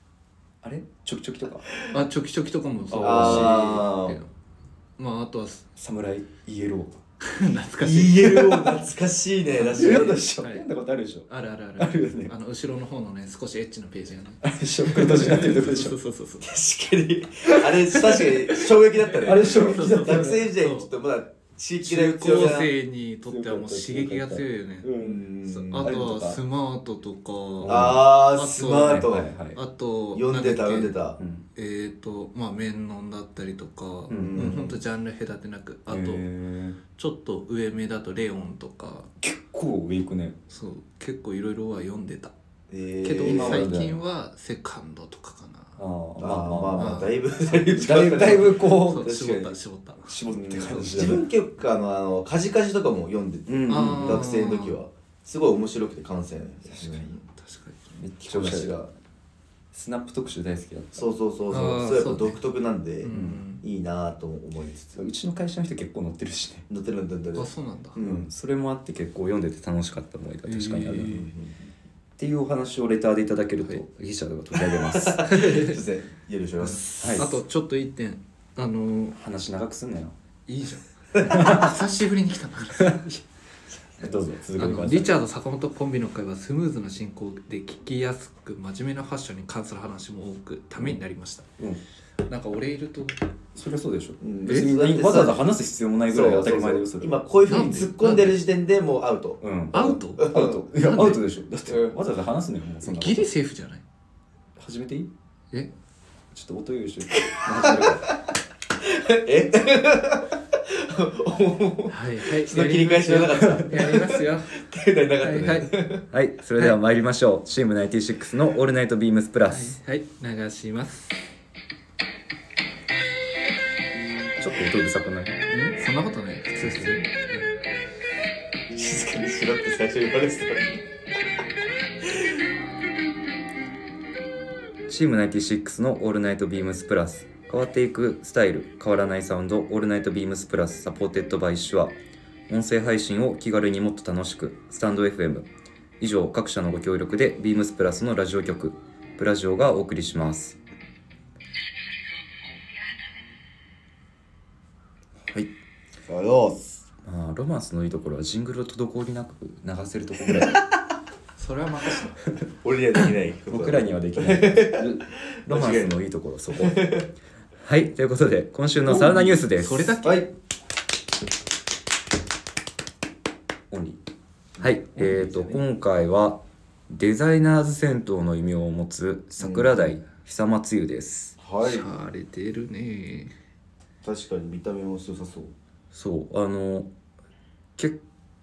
あれちょきちょきとかあチョキチョキとかもそうあだーしけどまああとはす侍イエロー懐かしい ELO 懐かしいね確か読んだにでしょはい読んだことあるでしょあるあるあるあるよねあの後ろの方のね少しエッチなページがね あれでしょ黒閉じになってるとこでしそうょそうそうそう確かにあれ確かに衝撃だったねあれ衝撃だったね学生時代ちょっとまだ地域中で強高めな生にとってはもう刺激が強いよねううんんああれととはかスマートとかああーとスマー ト、はいはいあと読んでたな読んだっけでたうんえーとまあ面飲んだったりとか、うもんうほんとジャンル隔てなくあとへーちょっと上目だとレオンとか結構上行くねそう結構いろいろは読んでたえけど、今は最近はセカンドとかかあなーままああままああままああだいぶあだいぶだいぶそこう確かに絞った絞ったう絞って感じだ自ね分結構あのあのカジカジとかも読んでて、うんうんあー学生の時はすごい面白くて感性確かに確かにめっちゃおしゃ話れがスナップ特集大好きだったそうそうそうあそーうそうやそっうねぱ独特なんで、うんいいなぁと思いつつうちの会社の人結構乗ってるしね乗ってる乗ってる乗あってるそうなんだ、ううん ん、それもあって結構読んでて楽しかった思い出確かにあるな、へーっていうお話をレターでいただけると、はいギシャドが取り上げますはちょっとねよろしくお願いしますいあとちょっと一点あのー話長くすんなよいいじ ゃん久しぶりに来たなどうぞ続あけてくのださいリチャード坂本コンビの会はスムーズな進行で聞きやすく真面目なファッションに関する話も多くためになりました、うん、なんか俺いるとそりゃそうでしょ、うん別にわざわざ話す必要もないぐらいそ当うたり前だよそうそれそう今こういうふうに突っ込んでる時点でもうアウトうんアウトアウトいやなんでアウトでしょだってうんわざわざ話すのよもうそんなことギリセーフじゃない始めていいえちょっと音用意して始めるからえはい はいその切り返しはなかったたやりますよは手がなかったいね、はいはいそれでは参りましょう、チーム96の「オールナイトビームスプラスはい流します」ちょっと音うるさくないんそんなことない普通普通静かにしろって最初言われてたのにチーム96の「オールナイトビームスプラス」変わっていくスタイル変わらないサウンド「オールナイトビームスプラス」サポーテッドバイシュア音声配信を気軽にもっと楽しくスタンド FM 以上各社のご協力でビームスプラスのラジオ局プラジオがお送りしますはいあどうすまあロマンスのいいところはジングルを滞りなく流せるところぐ らいそれは任せた俺にはできないことだ僕らにはできないロマンスのいいところそこはいということで今週のサウナニュースですそれだけはいオンリーはい、えっ、と今回はデザイナーズ銭湯の異名を持つ桜台久松湯です、はいしゃれてるね確かに見た目も良さそうそうあの結